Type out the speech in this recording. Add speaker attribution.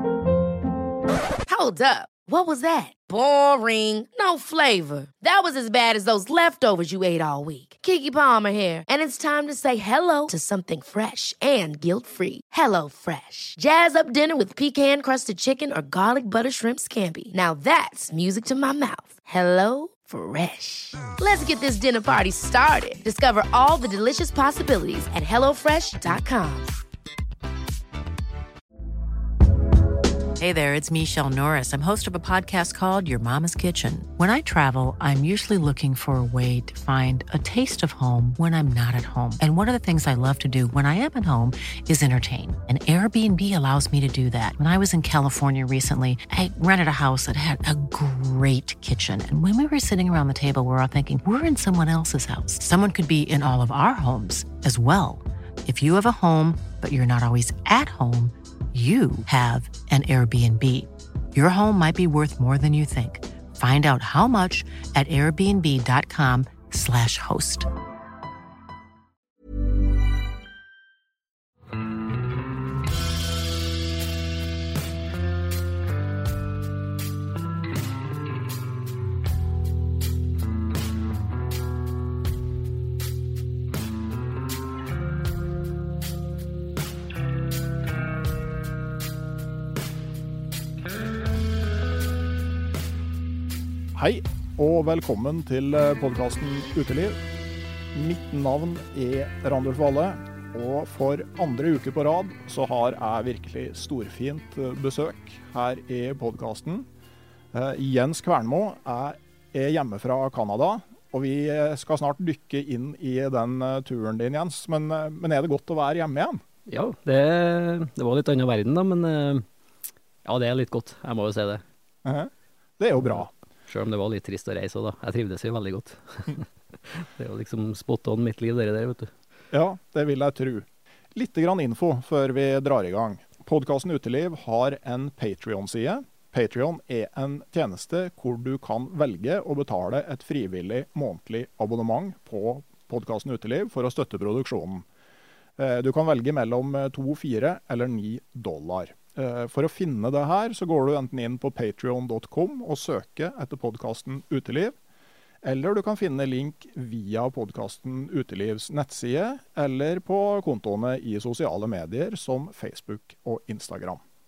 Speaker 1: Hold up. What was that? Boring. No flavor. That was as bad as those leftovers you ate all week. Kiki Palmer here, and it's time to say hello to something fresh and guilt-free. Hello Fresh. Jazz up dinner with pecan-crusted chicken or garlic butter shrimp scampi. Now that's music to my mouth. Hello Fresh. Let's get this dinner party started. Discover all the delicious possibilities at hellofresh.com.
Speaker 2: Hey there, it's Michelle Norris. I'm host of a podcast called Your Mama's Kitchen. When I travel, I'm usually looking for a way to find a taste of home when I'm not at home. And one of the things I love to do when I am at home is entertain. And Airbnb allows me to do that. When I was in California recently, I rented a house that had a great kitchen. And when we were sitting around the table, we're all thinking, we're in someone else's house. Someone could be in all of our homes as well. If you have a home, but you're not always at home, you have an Airbnb. Your home might be worth more than you think. Find out how much at airbnb.com/slash host.
Speaker 3: Hei, og velkommen til podkasten Uteliv. Mitt navn er Randulf Valle, og for andre uke på rad så har jeg virkelig storfint besøk her i podkasten. Jens Kvernmo er hjemme fra Canada, og vi skal snart dykke inn i den turen din, Jens. Men, men er det godt å være hjemme igjen?
Speaker 4: Ja, det, det var litt annen verden da, men eh, ja, det er litt godt. Jeg må jo si det.
Speaker 3: Det er jo bra.
Speaker 4: Selv om det var litt trist å reise òg, da. Jeg trivdes jo veldig godt. det er jo liksom spot on mitt liv, det der, vet du.
Speaker 3: Ja, det vil jeg tro. Litt grann info før vi drar i gang. Podkasten Uteliv har en Patrion-side. Patrion er en tjeneste hvor du kan velge å betale et frivillig månedlig abonnement på podkasten Uteliv for å støtte produksjonen. Du kan velge mellom 2, 4 eller 9 dollar. For å finne det her, så går du enten inn på patrion.com og søker etter podkasten Uteliv. Eller du kan finne link via podkasten Utelivs nettside, eller på kontoene i sosiale medier som Facebook og Instagram.